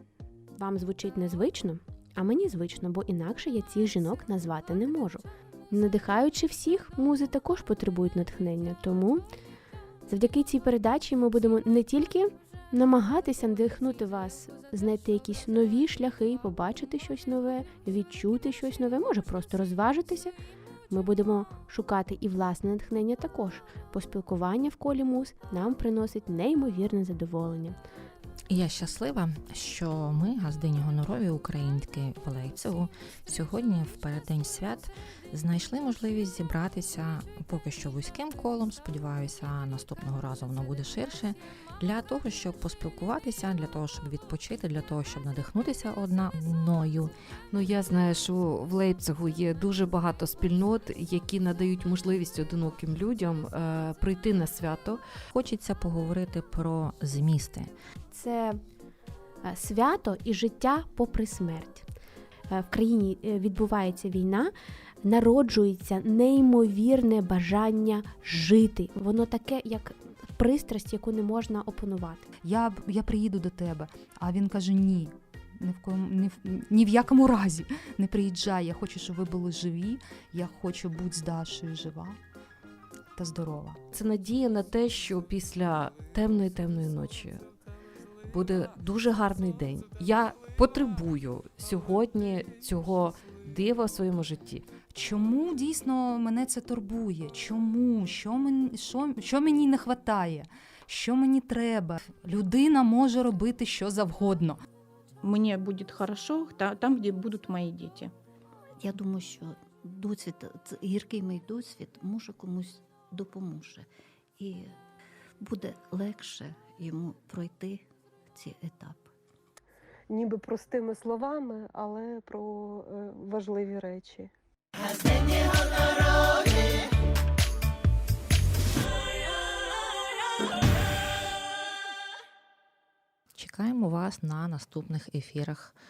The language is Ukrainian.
Вам звучить незвично, а мені звично, бо інакше я цих жінок назвати не можу. Надихаючи всіх, музи також потребують натхнення, тому завдяки цій передачі ми будемо не тільки намагатися надихнути вас, знайти якісь нові шляхи, побачити щось нове, відчути щось нове, може просто розважитися. Ми будемо шукати і власне натхнення також. бо спілкування в колі мус нам приносить неймовірне задоволення. Я щаслива, що ми, газдині гонорові українки по Лейпцигу, сьогодні, в переддень свят, знайшли можливість зібратися поки що вузьким колом. Сподіваюся, наступного разу воно буде ширше. Для того, щоб поспілкуватися, для того, щоб відпочити, для того, щоб надихнутися одна одною. Ну я знаю, що в Лейпцигу є дуже багато спільнот, які надають можливість одиноким людям е, прийти на свято. Хочеться поговорити про змісти. Це е, свято і життя попри смерть. Е, В країні е, відбувається війна, народжується неймовірне бажання жити. Воно таке, як пристрасть, яку не можна опанувати. я, я приїду до тебе. А він каже: ні. Ні в, коєму, ні, в, ні в якому разі не приїжджай. Я хочу, щоб ви були живі. Я хочу бути з Дашею жива та здорова. Це надія на те, що після темної темної ночі буде дуже гарний день. Я потребую сьогодні цього дива в своєму житті. Чому дійсно мене це турбує? Чому? Що мені, що, що мені не вистачає? Що мені треба? Людина може робити що завгодно. мне будет хорошо та- там, где будут мои дети. Я думаю, що досвід, це гіркий мій досвід може комусь допоможе. І буде легше йому пройти ці етапи. ніби простими словами, але про е, важливі речі. Чекаємо вас на наступних ефірах